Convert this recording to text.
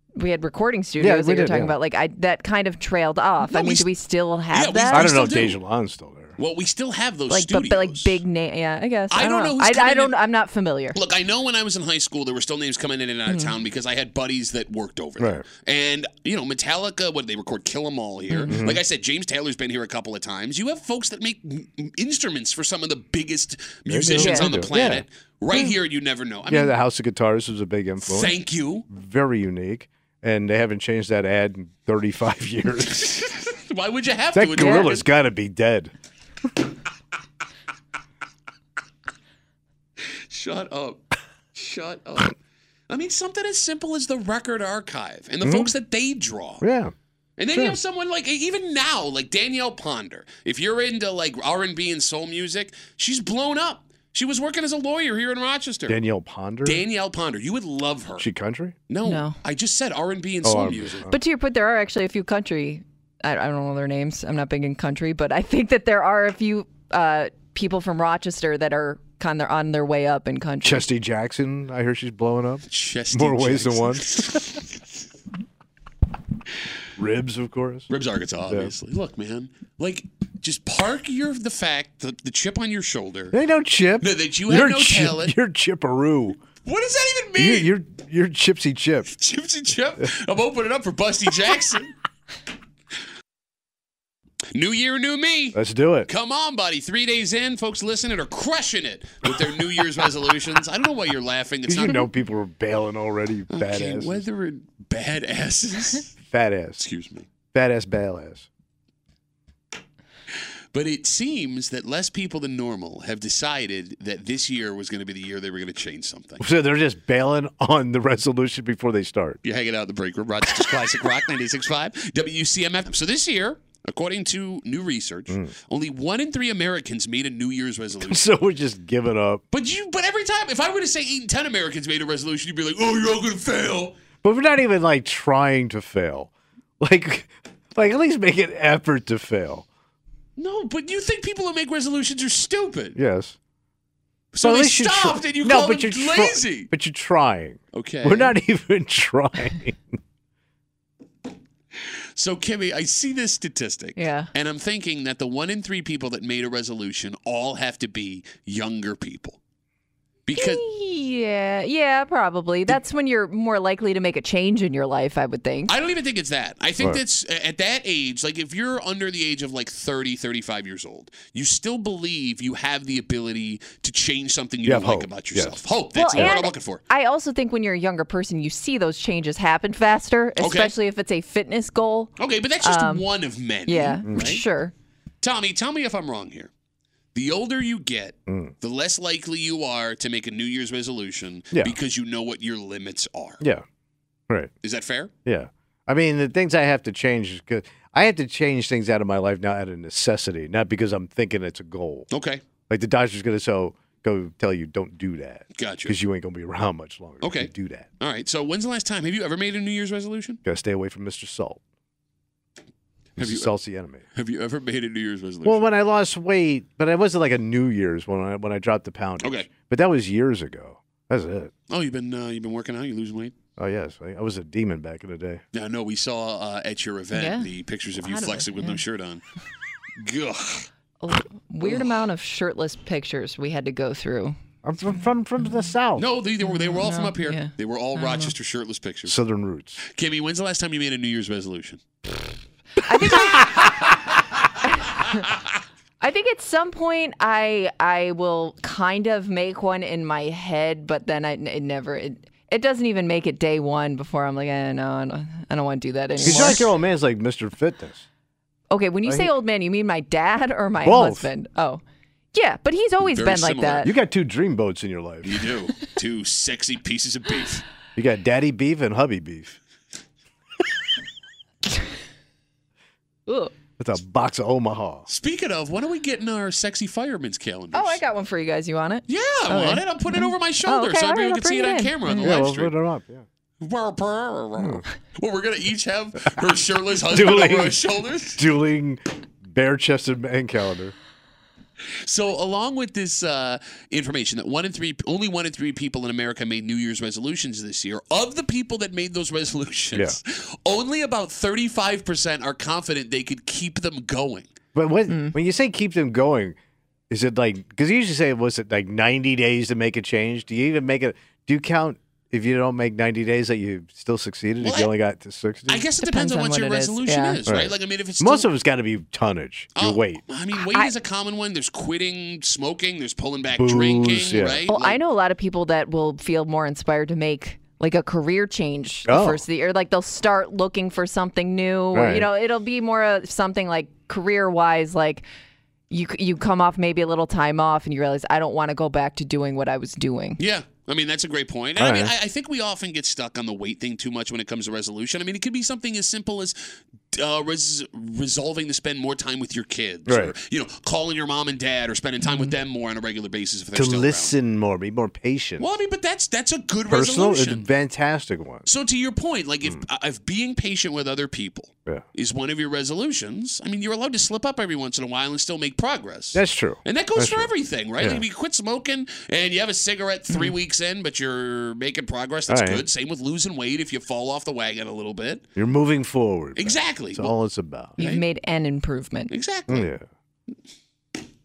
we had recording studios that we you were did, talking yeah. about. Like I that kind of trailed off. No, I mean, we do we st- still have yeah, we that? I still don't know if do. Deja Lon's still there. well, we still have those like, but, studios. but like big name. Yeah, I guess. I I, don't know who's I, coming I in don't. and- I'm not familiar. Look, I know when I was in high school, there were still names coming in and out of town because I had buddies that worked over there. Mm-hmm. Right. And, you know, Metallica, what they record, Kill 'Em All here. Mm-hmm. Like I said, James Taylor's been here a couple of times. You have folks that make m- m- instruments for some of the biggest musicians Yeah. on the Yeah. planet right here, and you never know. I yeah, mean, the House of Guitars was a big influence. thank you. Very unique, and they haven't changed that ad in 35 years. Why would you have that to? It's- gorilla's got to be dead. Shut up. Shut up. I mean, something as simple as the record archive and the Mm-hmm. folks that they draw. Yeah, And then you Sure. have someone like even now, like Danielle Ponder. If you're into like R and B and soul music, she's blown up. She was working as a lawyer here in Rochester. Danielle Ponder. Danielle Ponder, you would love her. she country. no, No. I just said R and B and Oh, soul I'm- music. But to your point, there are actually a few country. I, I don't know their names. I'm not big in country, but I think that there are a few uh, people from Rochester that are kind of on their way up in country. Chesty Jackson. I hear she's blowing up. Chesty More ways than Jackson. one. Ribs, of course. Ribs Arkansas, obviously. Look, man, like just park your the fact that the chip on your shoulder. They no chip. No, that you have You're no chip- talent. You're chipperoo. What does that even You, mean? you're you're Gypsy Chip. Gypsy Chip. I'm opening up for Busty Jackson. new year, new me. Let's do it. Come on, buddy. Three days in, folks listening are crushing it with their New Year's resolutions. I don't know why you're laughing. It's 'Cause not you know people are bailing already. okay, Badass. whether it badasses. Fat ass. Excuse me. Fat ass, badass. But it seems that less people than normal have decided that this year was going to be the year they were going to change something. So they're just bailing on the resolution before they start. You're hanging out in the break room, Rochester's Classic Rock 96.5, WCMF. So this year, according to new research, only one in three Americans made a New Year's resolution. So we're just giving up. But you, but every time, if I were to say eight in ten Americans made a resolution, you'd be like, "Oh, you're all gonna fail." But we're not even like trying to fail. Like, like at least make an effort to fail. No, but you think people who make resolutions are stupid, Yes. so But at they least you're try- stopped, and you no, call but them you're try- lazy. but you're trying. okay, We're not even trying. So Kimmy, I see this statistic, Yeah. and I'm thinking that the one in three people that made a resolution all have to be younger people, because Yeah, yeah, probably. That's when you're more likely to make a change in your life, I would think. I don't even think it's that. I think Right. that's at that age, like if you're under the age of like 30, 35 years old, you still believe you have the ability to change something you, You don't have like hope, about yes. yourself. Hope. That's Well, the word and I'm looking for. I also think when you're a younger person, you see those changes happen faster, especially if it's a fitness goal. Okay, but that's just Um, one of many. Yeah, Right? sure. Tommy, tell me if I'm wrong here. The older you get, Mm. the less likely you are to make a New Year's resolution Yeah. because you know what your limits are. yeah. Right. Is that fair? Yeah. I mean, the things I have to change is because I have to change things out of my life now out of necessity, not because I'm thinking it's a goal. Okay. Like the doctor's going to so go tell you don't do that Gotcha. because you ain't going to be around much longer. if you Okay. do that. All right. So when's the last time? Have you ever made a New Year's resolution? Got to stay away from Mr. Salt. Mr. Have you- uh, Salt's the enemy. Have you ever made a New Year's resolution? Well, when I lost weight, but it wasn't like a New Year's when I when I dropped the pound. Okay. But that was years ago. That's it. oh, you've been uh, you've been working out. You losing weight? Oh yes, I, I was a demon back in the day. Yeah, I know. We saw uh, at your event Yeah. the pictures of A you lot of flexing it, with no yeah. shirt on. Gah. A weird amount of shirtless pictures we had to go through. I'm from from, from the south. No, they, they were they were all from No, up here. yeah. They were all Rochester shirtless pictures. Southern roots. Kimmy, when's the last time you made a New Year's resolution? I think at some point I I will kind of make one in my head, but then I it never it, it doesn't even make it day one before I'm like, eh, no, I don't, I don't want to do that He's anymore. like your old man's like Mr. Fitness. Okay, when you say old man, you mean my dad or my Both. husband? Oh, yeah, but he's always Very been like similar. that. You got two dreamboats in your life. You do two sexy pieces of beef. You got daddy beef and hubby beef. Ugh. That's a box of Omaha. Speaking of, when are we getting our sexy fireman's calendars? Oh, I got one for you guys. You want it? Yeah, I want it. I'm putting it over my shoulder okay, so all everyone right, can I'll see it bring on it in. camera on the Yeah, live well, stream. put it up. Yeah. Well, we're gonna each have her shirtless husband Dueling. over her shoulders. Dueling bare chested man calendar. So, along with this uh, information that one in three, only one in three people in America made New Year's resolutions this year. Of the people that made those resolutions, only about thirty-five percent are confident they could keep them going. But when when you say keep them going, is it like because you usually say was it like ninety days to make a change? Do you even make it? Do you count if you don't make ninety days that you still succeeded? Well, if you I- only got to sixty, I guess it depends, Mm. Depends on on what, what your it is. resolution Yeah. is, right? Like, I mean, if it's most still- of it's got to be tonnage, your weight. Oh, I mean, weight is a common one. There's quitting smoking. There's pulling back Booze, drinking, yeah. right? Well, Oh, I Like- know a lot of people that will feel more inspired to make like a career change the Oh. first of the year. Like they'll start looking for something new. Or, Right. you know, it'll be more of something like career wise, like you you come off maybe a little time off and you realize I don't want to go back to doing what I was doing. Yeah. I mean, that's a great point. And I mean, Alright. I, I think we often get stuck on the weight thing too much when it comes to resolution. I mean, it could be something as simple as uh, res- resolving to spend more time with your kids, or Right. you know, calling your mom and dad, or spending time with them more on a regular basis if they're To still listen more, be more patient. Around. Well, I mean, but that's that's a good Personal, Mm. it's a resolution. fantastic one. So to your point, like if uh, if being patient with other people Yeah, is one of your resolutions, I mean, you're allowed to slip up every once in a while and still make progress. that's true. And that goes That's for true. everything, right? Yeah. Mm-hmm. Like if you quit smoking and you have a cigarette three weeks in, but you're making progress, that's All right. good. Same with losing weight if you fall off the wagon a little bit. You're moving forward. man. Exactly. That's all Mm. it's about. You've made an improvement. Exactly. Yeah.